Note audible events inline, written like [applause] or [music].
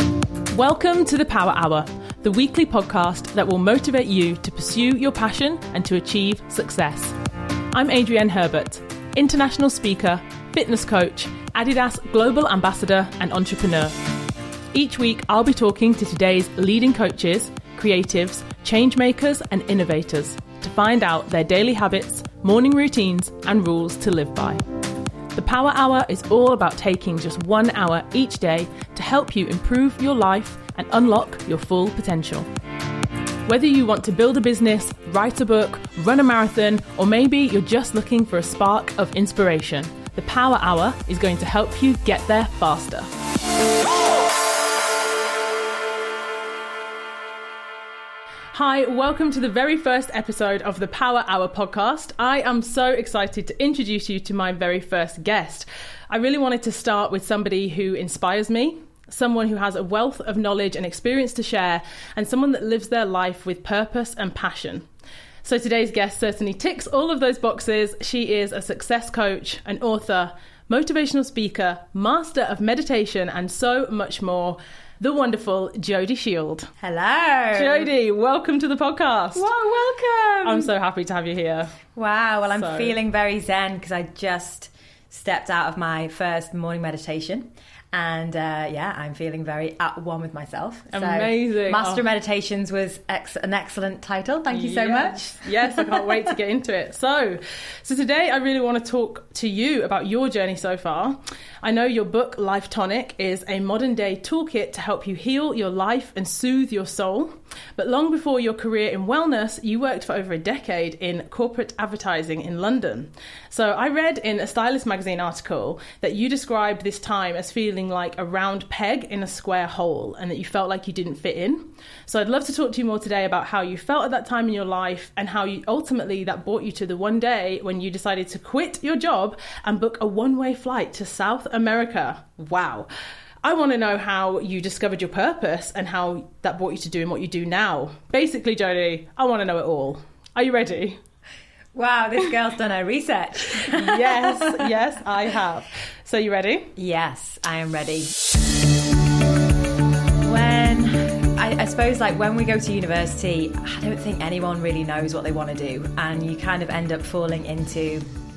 Welcome to the Power Hour, the weekly podcast that will motivate you to pursue your passion and to achieve success. I'm Adrienne Herbert, international speaker, fitness coach, Adidas global ambassador, and entrepreneur. Each week, I'll be talking to today's leading coaches, creatives, change makers, and innovators to find out their daily habits, morning routines, and rules to live by. The Power Hour is all about taking just one hour each day to help you improve your life and unlock your full potential. Whether you want to build a business, write a book, run a marathon, or maybe you're just looking for a spark of inspiration, the Power Hour is going to help you get there faster. Hi, welcome to the very first episode of the Power Hour podcast. I am so excited to introduce you to my very first guest. I really wanted to start with somebody who inspires me, someone who has a wealth of knowledge and experience to share, and someone that lives their life with purpose and passion. So today's guest certainly ticks all of those boxes. She is a success coach, an author, motivational speaker, master of meditation, and so much more the wonderful Jody Shield. Hello. Jody, welcome to the podcast. Wow, welcome. I'm so happy to have you here. Wow, well, I'm So- feeling very zen because I just stepped out of my first morning meditation. And uh, yeah, I'm feeling very at one with myself. So, Amazing. Master Oh. Meditations was ex- an excellent title. Thank you so Yes. much. yes, I can't wait to get [laughs] into it. So, so today I really want to talk to you about your journey so far. I know your book Life Tonic is a modern day toolkit to help you heal your life and soothe your soul. But long before your career in wellness, you worked for over a decade in corporate advertising in London. So I read in a Stylist magazine article that you described this time as feeling like a round peg in a square hole and that you felt like you didn't fit in. So I'd love to talk to you more today about how you felt at that time in your life and how you ultimately that brought you to the one day when you decided to quit your job and book a one-way flight to South America. Wow. I want to know how you discovered your purpose and how that brought you to doing what you do now. Basically, Jody, I want to know it all. Are you ready? Wow, this girl's done her research. [laughs] yes, yes, I have. So you ready? Yes, I am ready. When I, I suppose, like when we go to university, I don't think anyone really knows what they want to do, and you kind of end up falling into